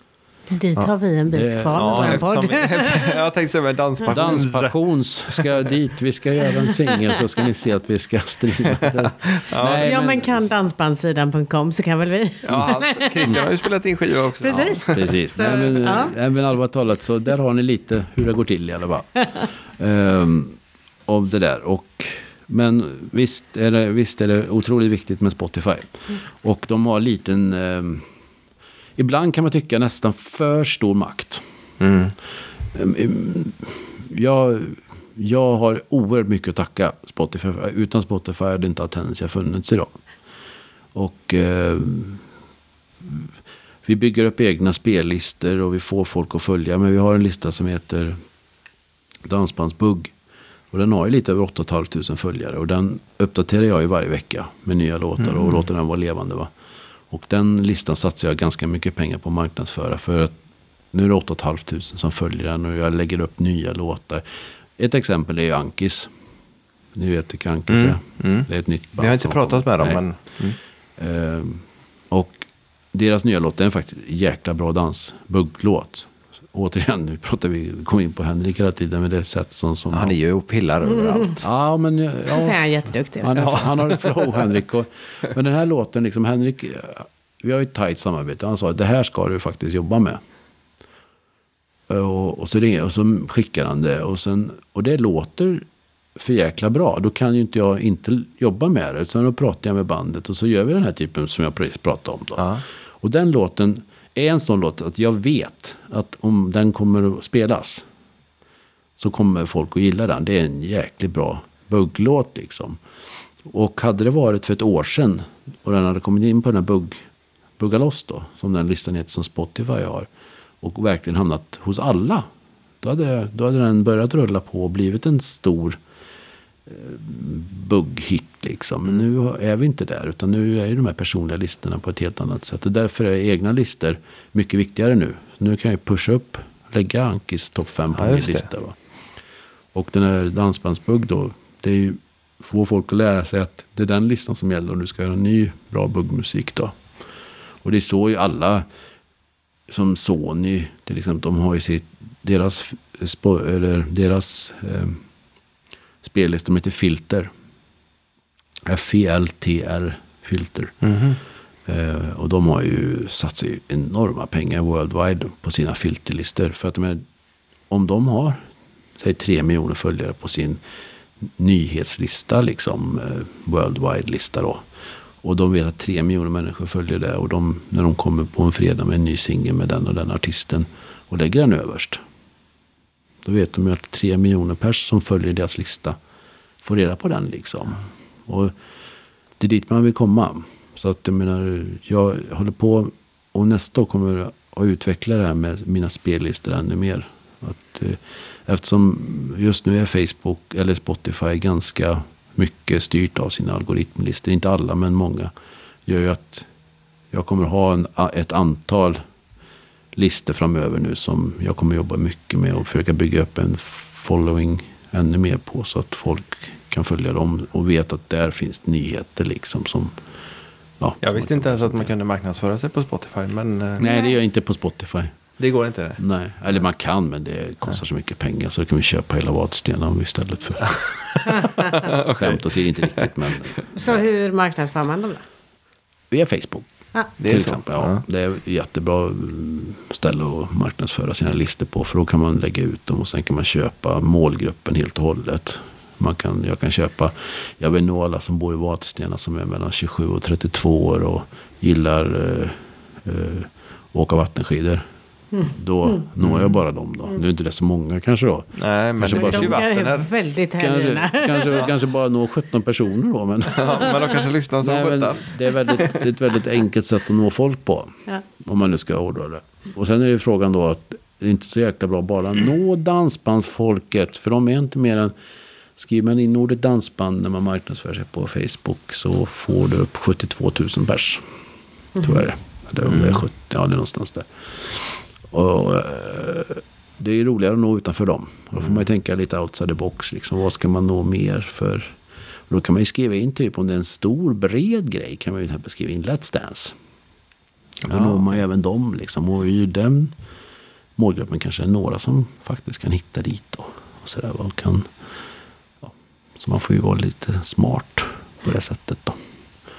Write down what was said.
Dit har vi en bit Det- kvar Ja, med vår eftersom, podd. jag tänkte säga med danspassion. Danspassions ska dit. Vi ska göra en singel så ska ni se att vi ska streama den. Nej, Ja men kan dansbandsidan.com så kan väl vi. Ja, Christian har ju spelat in skiva också. Precis. Precis. Så, Nej, men, ja. nej, men allvarligt talat så där har ni lite hur det går till i alla fall. um, av det där. Och, men visst är, det, visst är det otroligt viktigt med Spotify. Och de har liten... ehm, ibland kan man tycka nästan för stor makt. Mm. Ehm, ehm, Jag, jag har oerhört mycket att tacka Spotify. Utan Spotify hade inte Attensia funnits idag. Och eh, vi bygger upp egna spellistor och vi får folk att följa. Men vi har en lista som heter Dansbandsbugg. Och den har ju lite över 8 500 följare. Och den uppdaterar jag ju varje vecka med nya låtar och låter den vara levande. Va? Och den listan satsar jag ganska mycket pengar på att marknadsföra. För att nu är det 8 500 som följer den och jag lägger upp nya låtar. Ett exempel är ju Ankis. Ni vet vilka Ankis Mm, är. mm. Det är ett nytt band Vi har inte pratat kommer. med dem Nej. men... Mm. Eh, och deras nya låt är faktiskt jäkla bra dans. Bugglåt. Återigen, nu pratar vi, kom in på Henrik hela tiden med det sätt som... som Han är ju och pillar överallt. Ja, men... Ja, Så säger han jätteduktig. han, är, han har ett flow, Henrik. Och, men den här låten, liksom, Henrik, vi har ju ett tajt samarbete. Han sa att det här ska du faktiskt jobba med. Och, och, så, ringer, och så skickar han det. Och, sen, och det låter för jäkla bra. Då kan ju inte jag inte jobba med det. Utan då pratar jag med bandet och så gör vi den här typen som jag precis pratade om. Då. Ja. Och den låten är en sån låt att jag vet att om den kommer att spelas. Så kommer folk att gilla den. Det är en jäkligt bra bugglåt liksom. Och hade det varit för ett år sedan och den hade kommit in på den här bugg, Buggaloss då. Som den listan heter som Spotify har. Och verkligen hamnat hos alla. Då hade, då hade den börjat rulla på och blivit en stor eh, bugghit liksom. Men nu är vi inte där. Utan nu är ju de här personliga listorna på ett helt annat sätt. Och därför är egna listor mycket viktigare nu. Nu kan jag pusha upp, lägga Ankis topp 5 på Ja, min lista. Va? Och den här dansbandsbugg då. Det är ju få folk att lära sig att det är den listan som gäller om du ska göra ny bra buggmusik då. Och det är så ju alla som Sony till exempel. De har ju sitt, deras, eller deras eh, spellista, de heter Filter. F-I-L-T-R Filter. Mhm. Eh, och de har ju satsat enorma pengar worldwide på sina filterlistor. För att är, om de har, säg tre miljoner följare på sin nyhetslista, liksom eh, worldwide-lista då. Och de vet att tre miljoner människor följer det. Och de, när de kommer på en fredag med en ny singel med den och den artisten och lägger den överst. Då vet de ju att tre miljoner pers som följer deras lista får reda på den liksom. Och det är dit man vill komma. Så att jag menar, jag håller på och nästa år kommer jag att utveckla det här med mina spellistor ännu mer. Att, eh, eftersom just nu är Facebook eller Spotify ganska mycket styrt av sina algoritmlistor. Inte alla men många. Gör ju att jag kommer ha en, ett antal listor framöver nu som jag kommer jobba mycket med och försöka bygga upp en following ännu mer på så att folk kan följa dem och vet att där finns nyheter liksom som ja, Jag visste inte ens att man kunde marknadsföra sig på Spotify. Men eh, Nej, det gör jag inte på Spotify. det går inte. Nej, eller man kan men det kostar så mycket pengar så då kan vi köpa hela Vadstena om istället för skämt åsido inte riktigt men Så hur marknadsför man dem då? via Facebook. Ja. Det är till exempel. Ja, Ja. Det är ett jättebra mm, ställe att marknadsföra sina listor på. För då kan man lägga ut dem och sen kan man köpa målgruppen helt och hållet. Man kan, jag kan köpa, jag vill nå alla som bor i Vadstena som är mellan 27 och 32 år och gillar eh, eh, åka vattenskidor. Då når jag bara dem då. Nu är inte det så många kanske då. Nej, men Kanske det bara finns ju vatten är här. väldigt Kanske, kanske, kanske bara nå 17 personer då. Men, Ja, men de kanske lyssnar som Nej, men det, är väldigt, det är ett väldigt enkelt sätt att nå folk på. Ja. Om man nu ska ordna det. Och sen är det frågan då att det är inte så jäkla bra bara nå dansbandsfolket. För de är inte mer än... Skriver man in ordet dansband när man marknadsför sig på Facebook så får du upp 72 000 pers. Tror jag det Eller om det är 70, ja det är någonstans där. Och eh, det är roligare att nå utanför dem. Då får man ju tänka lite outside the box. Liksom, vad ska man nå mer för? Och då kan man ju skriva in typ om det är en stor bred grej. Kan man ju till exempel skriva in Let's Dance. Då Ja. når man ju även dem liksom. Och i den målgruppen kanske är några som faktiskt kan hitta dit. Och, och sådär, vad kan, ja. Så man får ju vara lite smart på det sättet då.